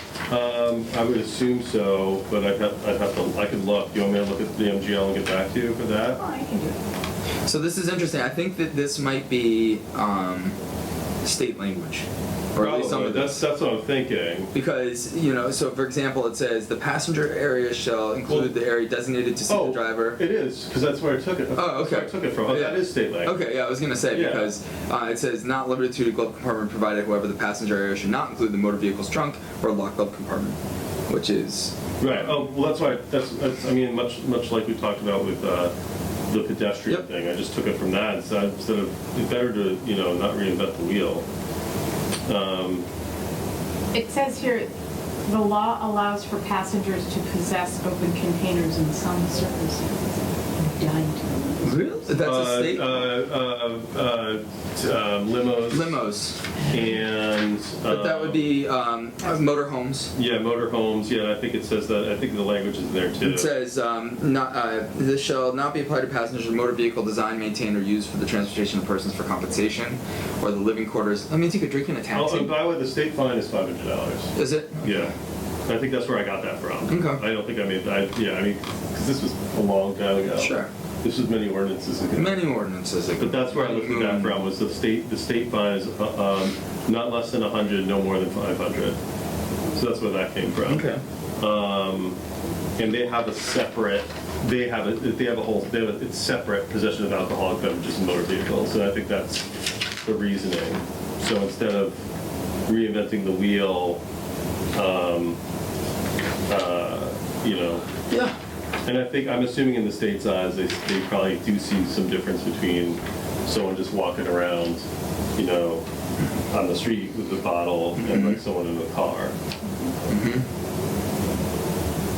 Um, I would assume so, but I'd have, I'd have to, I could look. You want me to look at the MGL and get back to you for Oh, that? I can do it. So this is interesting. I think that this might be um, state language, or at least some Probably. of That's, this. that's what I'm thinking. Because, you know, so for example, it says the passenger area shall include the area designated to seat the driver. Oh, It is, because that's where I took it. Oh, That's where I okay. took it from. Oh, that Yeah. is state language. Okay, yeah, I was gonna say Yeah. because uh, it says not limited to the glove compartment provided, however, the passenger area should not include the motor vehicle's trunk or locked glove compartment, which is Right. Oh, well, that's why. That's, that's. I mean, much much like we talked about with uh, the pedestrian Yep. thing. I just took it from that instead of, instead of it's better to you know not reinvent the wheel. Um, It says here, the law allows for passengers to possess open containers in some circumstances. I'm dying to know. really that's uh, a state Uh, uh, uh, t- uh, limos. limos, And. but that would um, be um, motor homes. Yeah, motorhomes. Yeah, I think it says that. I think the language is there too. It says, um, not, uh, this shall not be applied to passengers of motor vehicle designed, maintained, or used for the transportation of persons for compensation, or the living quarters. That means you could drink in a oh, and taxi. by the way, the state fine is five hundred dollars. Is it? Yeah, I think that's where I got that from. Okay. I don't think I made that. Yeah, I mean, because this was a long time ago. Sure. This was many ordinances ago. Many ordinances. that- But that's where I looked at that from. Was the state the state fine is uh, um, not less than hundred, no more than five hundred. So that's where that came from. Okay. Um, and they have a separate. They have a. They have a whole. They have a, it's separate possession of alcoholic beverages and motor vehicles. And I think that's the reasoning. So instead of reinventing the wheel, um, uh, you know, Yeah. and I think, I'm assuming in the state's eyes, they, they probably do see some difference between someone just walking around, you know, on the street with a bottle and like someone in a car.